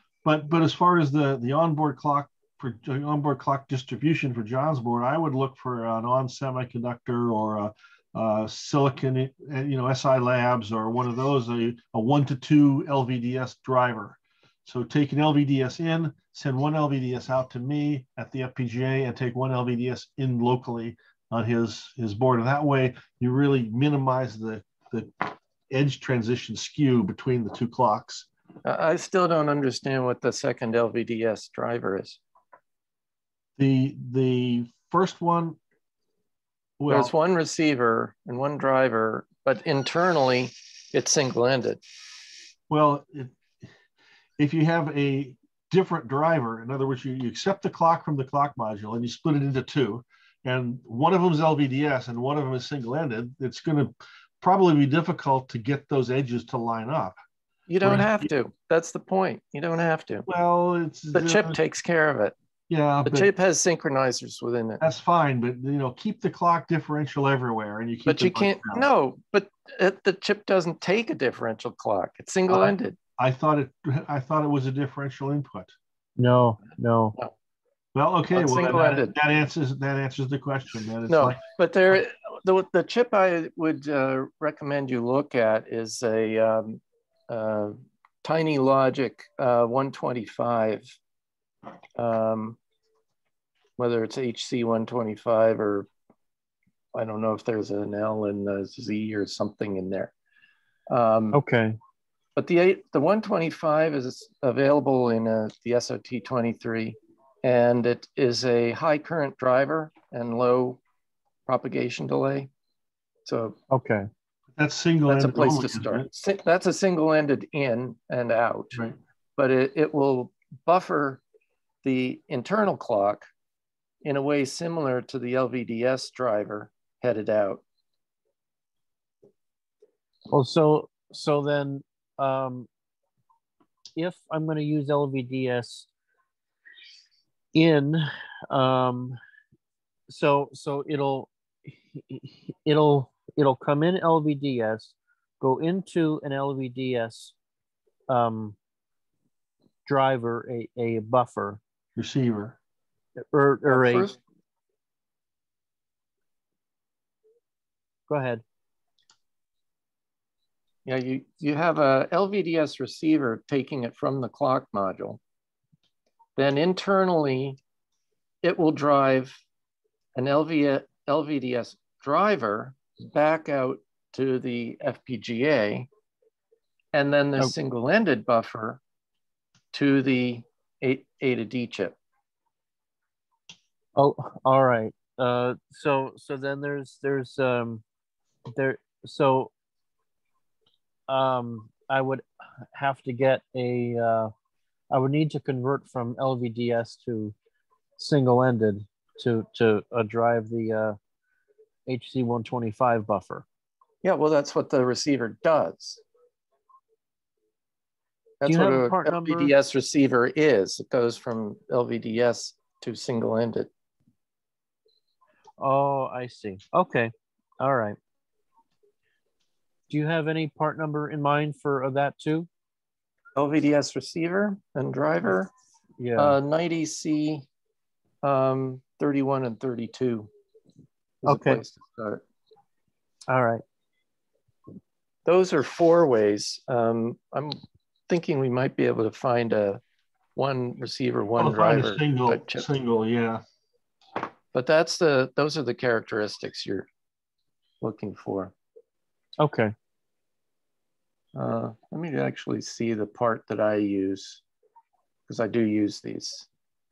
But but as far as the the onboard clock for onboard clock distribution for John's board, I would look for an on semiconductor or a, a, silicon, eh, you know, SI Labs or one of those, a, a one to two LVDS driver. So take an LVDS in, send one LVDS out to me at the FPGA, and take one LVDS in locally on his his board. And that way, you really minimize the the edge transition skew between the two clocks. I still don't understand what the second LVDS driver is. The the first one. Well, There's one receiver and one driver, but internally it's single-ended. Well, it, if you have a different driver, in other words, you, you accept the clock from the clock module and you split it into two, and one of them is LVDS and one of them is single-ended, it's going to probably be difficult to get those edges to line up. You don't have to. That's the point. You don't have to. Well, it's the chip takes care of it. Yeah, the chip has synchronizers within it. That's fine, but you know, keep the clock differential everywhere, and you keep. But you can't. Down. No, but it, the chip doesn't take a differential clock. It's single-ended. I, I, thought it. I thought it was a differential input. No, no. no. Well, okay, well, that, that answers, that answers the question. That No, like, but there, the, the chip I would uh, recommend you look at is a um, uh, Tiny Logic uh, 125. Um, whether it's HC 125 or I don't know if there's an L and a Z or something in there. Um, Okay. but the the 125 is available in uh the SOT 23, and it is a high current driver and low propagation delay. So okay, that's single. that's a place only, to start. it? That's a single-ended in and out, Right. but it, it will buffer the internal clock in a way similar to the LVDS driver headed out. Well, so so then, um, if I'm going to use LVDS in, um, so so it'll it'll it'll come in LVDS, go into an LVDS um, driver, a, a buffer Receiver. or or a. First- Go ahead. Yeah, you, you have a LVDS receiver taking it from the clock module. Then internally, it will drive an LV, LVDS driver back out to the FPGA, and then the Oh. single-ended buffer to the A, A to D chip. Oh, all right. Uh, so so then there's there's um there so um I would have to get a uh, I would need to convert from LVDS to single-ended to to uh, drive the uh, HC 125 buffer. Yeah, well, that's what the receiver does. That's you what a part number? LVDS receiver is. It goes from LVDS to single-ended. Oh, I see. Okay. All right. Do you have any part number in mind for uh, that too? LVDS receiver and driver. Yeah. Uh, 90C um, 31 and 32. is a Okay. place to start. All right. Those are four ways. Um, I'm thinking we might be able to find a one receiver, one I'll driver single, single, yeah. But that's the those are the characteristics you're looking for. Okay. Uh, let me actually see the part that I use because I do use these.